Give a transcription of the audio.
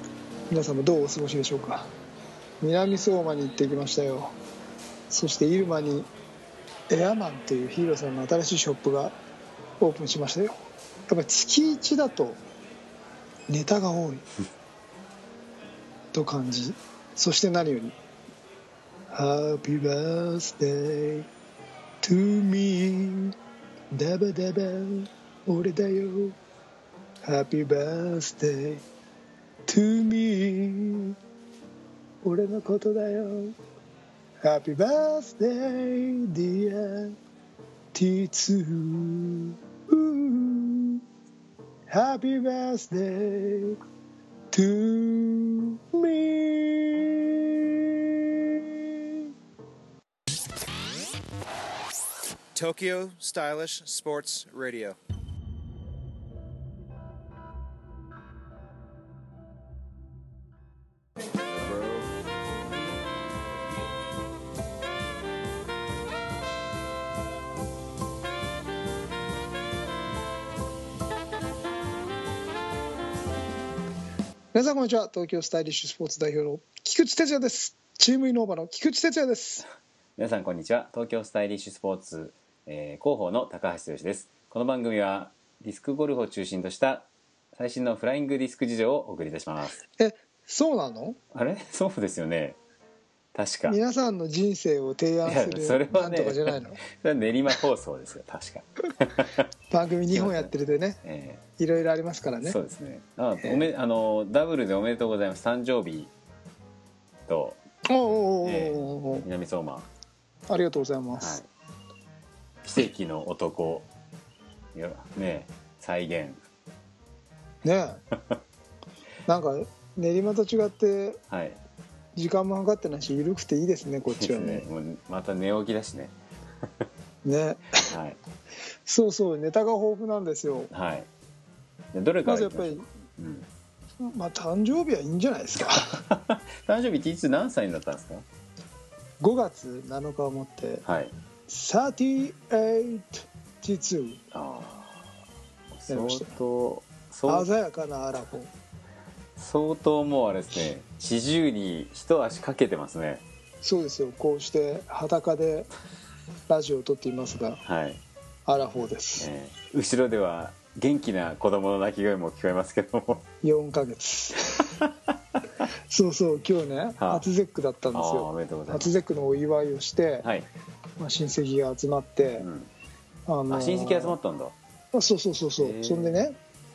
皆様どうお過ごしでしょうか？南相馬に行ってきましたよ。そして入間にエアマンというヒーローさんの新しいショップがオープンしましたよ。やっぱり月1だとネタが多いと感じそして何より Happy birthday to me. ダバダバ俺だよ Happy birthday to me 俺のことだよ Happy birthday dear T2 Happy birthday to me 東京 Stylish Sports Radio. 皆さんこんにちは。東京スタイリッシュスポーツ代表の菊池哲也です。チームイノーバの菊池哲也です。皆さんこんにちは。東京スタイリッシュスポーツ、えー広報の高橋剛です。この番組はディスクゴルフを中心とした最新のフライングディスク事情をお送りいたします。えそうなの？あれ？そうですよね。確か。い皆さんの人生を提案すやるそれはねなんとかじゃないの？それは練馬放送ですよ確か、番組2本やってるでねえいろいろありますからーね。そうですね。あおめあのダブルでおめでとうございます。誕生日とおうおうおうおうえおう。南相馬、はありがとうございます、い、奇跡の男。よね再現。ねえ。なんか練馬と違ってはい。時間もかかってないし緩くていいですねこっちはね。ね。もうまた寝起きだしね。ね。はい。そうそうネタが豊富なんですよ。はい。でどれかまずやっぱりう、うん、まあ誕生日はいいんじゃないですか。誕生日っていつ何歳になったんですか？5月7日をもって。はい 38T2 ああ相当相鮮やかなアラフォー。相当もうあれですね四十に一足かけてますね。そうですよ。こうして裸でラジオを撮っていますがはい、アラフォーです。えー後ろでは元気な子供の泣き声も聞こえますけども。4ヶ月。そうそう今日ねはあ。初ゼックだったんですよ。初ゼックのお祝いをして、はい、まあ、親戚が集まって、うん、あのあ親戚集まったんだ。あそうそうそうそう。そんでね